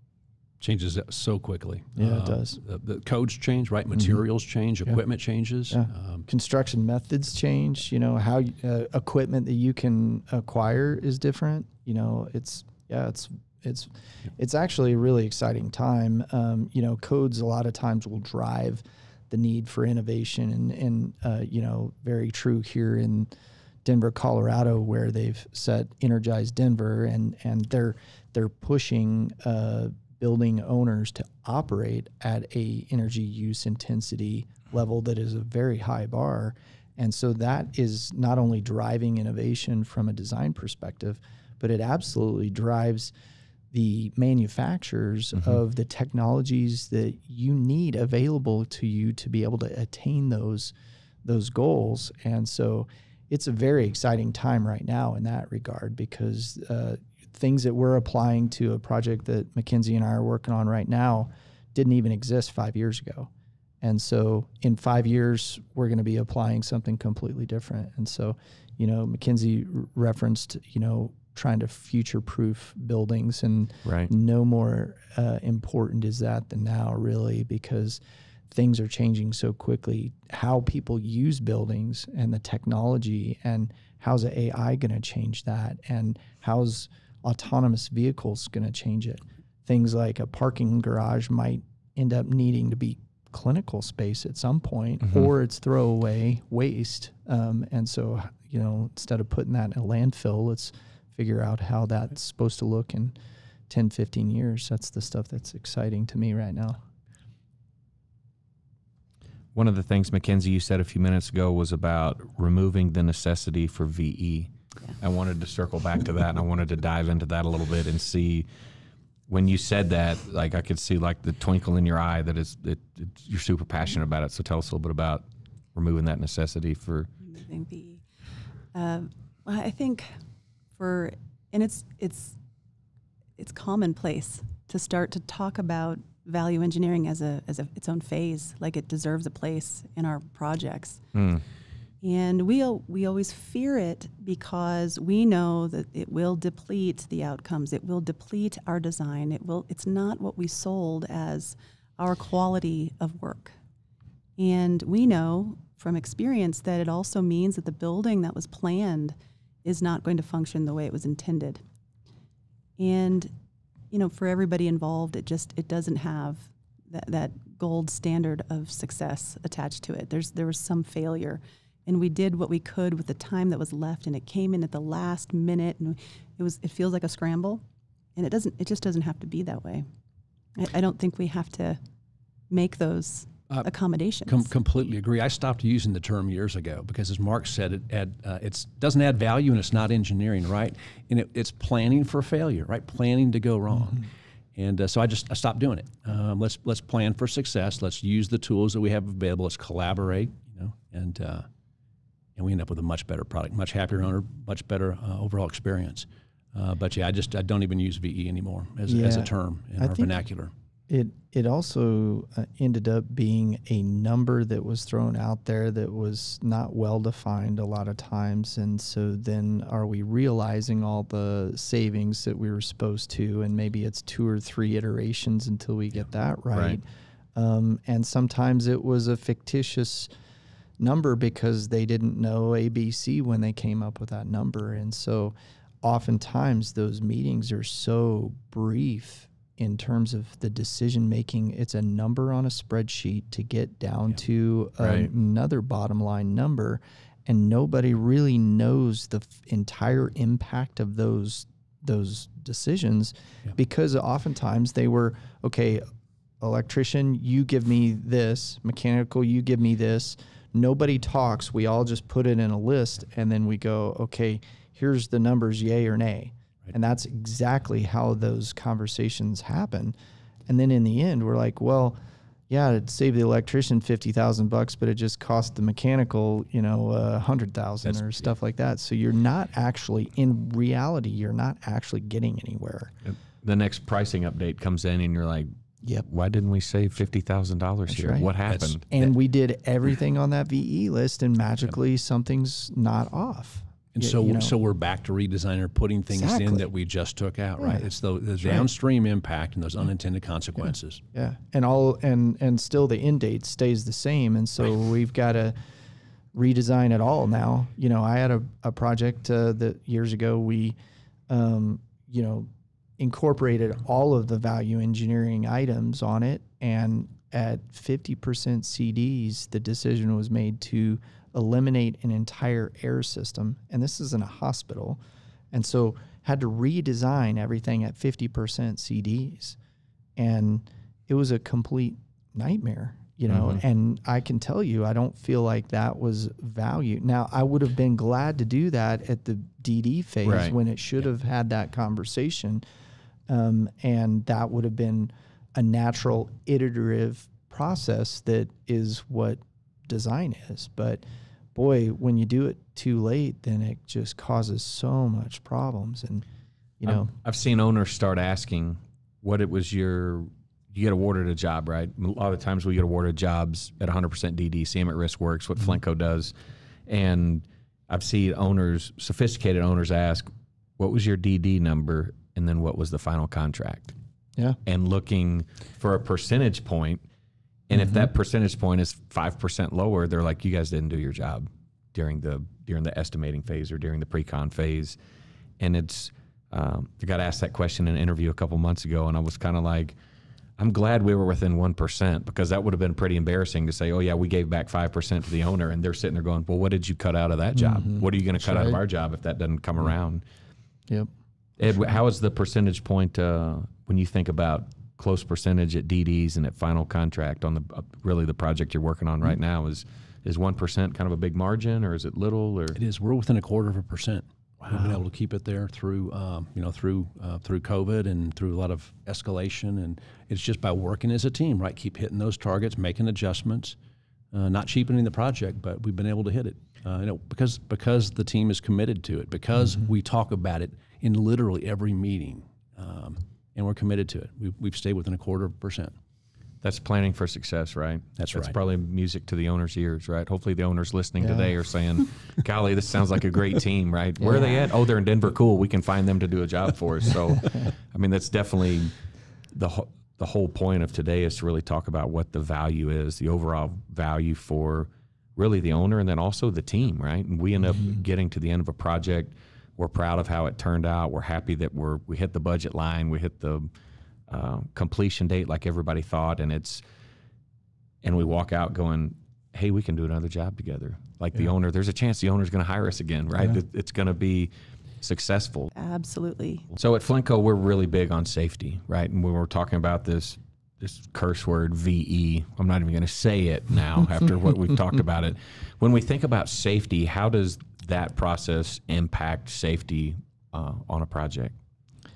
changes so quickly. Yeah, it Uh, does. The, the codes change, right? Materials change, Yeah. equipment changes. Yeah. Um, Construction methods change. You know how uh, equipment that you can acquire is different. You know, it's yeah, it's it's it's actually a really exciting time. Um, you know, codes a lot of times will drive the need for innovation, and and uh, you know, very true here in Denver, Colorado, where they've set Energize Denver, and and they're they're pushing uh, building owners to operate at a energy use intensity level that is a very high bar, and so that is not only driving innovation from a design perspective, but it absolutely drives the manufacturers of the technologies that you need available to you to be able to attain those those goals and so it's a very exciting time right now in that regard because uh, things that we're applying to a project that Mackenzie and I are working on right now didn't even exist five years ago. And so in five years, we're going to be applying something completely different. And so, you know, Mackenzie r- referenced, you know, trying to future proof buildings and Right. no more uh, important is that than now, really, because things are changing so quickly. How people use buildings and the technology, and how's the AI going to change that, and how's autonomous vehicles going to change it. Things like a parking garage might end up needing to be clinical space at some point, or it's throwaway waste. Um, and so, you know, instead of putting that in a landfill, let's figure out how that's supposed to look in 10, 15 years. That's the stuff that's exciting to me right now. One of the things, Mackenzie, you said a few minutes ago was about removing the necessity for VE. I wanted to circle back to that and I wanted to dive into that a little bit and see when you said that, like I could see like the twinkle in your eye that is it, it, you're super passionate about it. So tell us a little bit about removing that necessity for removing VE. Um, well, I think for and it's it's it's commonplace to start to talk about value engineering as a as a, its own phase, like it deserves a place in our projects. Hmm. And we we always fear it because we know that it will deplete the outcomes. It will deplete our design. It will. It's not what we sold as our quality of work. And we know from experience that it also means that the building that was planned is not going to function the way it was intended. And you know, for everybody involved, it just it doesn't have that, that gold standard of success attached to it. There's there was some failure, and we did what we could with the time that was left, and it came in at the last minute, and it was it feels like a scramble, and it doesn't it just doesn't have to be that way. I, I don't think we have to make those Uh, accommodations. Com- completely agree. I stopped using the term years ago because, as Mark said, it add, uh, it's doesn't add value and it's not engineering, right? And it, it's planning for failure, right? Planning to go wrong. And uh, so I just I stopped doing it. Um, let's let's plan for success. Let's use the tools that we have available. Let's collaborate, you know, and uh, and we end up with a much better product, much happier owner, much better uh, overall experience. Uh, but yeah, I just I don't even use VE anymore as, as a term in I our think- vernacular. It it also uh, ended up being a number that was thrown out there that was not well defined a lot of times, and so then are we realizing all the savings that we were supposed to, and maybe it's two or three iterations until we get that right. Right. Um, and sometimes it was a fictitious number because they didn't know ABC when they came up with that number. And so oftentimes those meetings are so brief in terms of the decision making. It's a number on a spreadsheet to get down to Right. another bottom line number. And nobody really knows the f- entire impact of those those decisions because oftentimes they were okay electrician, you give me this, mechanical, you give me this. Nobody talks. We all just put it in a list and then we go, okay, here's the numbers, yay or nay. And that's exactly how those conversations happen. And then in the end, we're like, well, yeah, it saved the electrician fifty thousand bucks, but it just cost the mechanical, you know, a hundred thousand That's- or stuff like that. So you're not actually, in reality, you're not actually getting anywhere. The next pricing update comes in, and you're like, Yep. why didn't we save fifty thousand dollars here? right. What That's- happened? And we did everything on that VE list, and magically something's not off. And so, you know, so we're back to redesigner putting things in that we just took out, right? Yeah. It's the, the right. downstream impact and those unintended consequences. Yeah, and all and and still the end date stays the same, and so we've got to redesign it all now. You know, I had a, a project uh, that years ago we, um, you know, incorporated all of the value engineering items on it, and at fifty percent CDs, the decision was made to eliminate an entire air system, and this is in a hospital, and so had to redesign everything at fifty percent CDs and it was a complete nightmare you know and i can tell you i don't feel like that was value now i would have been glad to do that at the dd phase Right. when it should have had that conversation um, and that would have been a natural iterative process that is what design is but boy when you do it too late then it just causes so much problems and you know I've, I've seen owners start asking what it was your you get awarded a job, right? A lot of times we get awarded jobs at 100% DD. CM at Risk works, what mm-hmm. Flintco does, and I've seen owners, sophisticated owners, ask, "What was your DD number?" and then what was the final contract? yeah and looking for a percentage point. And if that percentage point is five percent lower, they're like, "You guys didn't do your job during the during the estimating phase or during the pre-con phase." And it's um, I got asked that question in an interview a couple months ago, and I was kind of like, "I'm glad we were within one percent because that would have been pretty embarrassing to say, oh yeah, we gave back five percent to the owner,' and they're sitting there going, "Well, what did you cut out of that job? What are you going to cut out of our job if that doesn't come around?" yep Ed, how is the percentage point uh, when you think about close percentage at DDs and at final contract on the uh, really the project you're working on right now? Is is one percent kind of a big margin, or is it little? Or It is. We're within a quarter of a percent. We've been able to keep it there through, um, you know, through uh, through COVID and through a lot of escalation, and it's just by working as a team, right? Keep hitting those targets, making adjustments, uh, not cheapening the project, but we've been able to hit it. Uh, you know, because because the team is committed to it, because we talk about it in literally every meeting, um, and we're committed to it. We've, we've stayed within a quarter of a percent. that's planning for success, right? That's That's right. probably music to the owner's ears, right? Hopefully, the owners listening today are saying, "Golly, this sounds like a great team, right? Where are they at? Oh, they're in Denver. Cool. We can find them to do a job for us." So, I mean, that's definitely the whole the whole point of today is to really talk about what the value is, the overall value for really the owner and then also the team, right? And we end up mm-hmm. getting to the end of a project. We're proud of how it turned out. We're happy that we're we hit the budget line. We hit the uh, completion date like everybody thought, and it's and we walk out going, "Hey, we can do another job together." Like the owner, there's a chance the owner's going to hire us again, right? It- It's going to be successful. Absolutely. So at Flintco, we're really big on safety, right? And when we're talking about this this curse word VE, I'm not even going to say it now after what we've talked about it. When we think about safety, how does that process impact safety uh, on a project?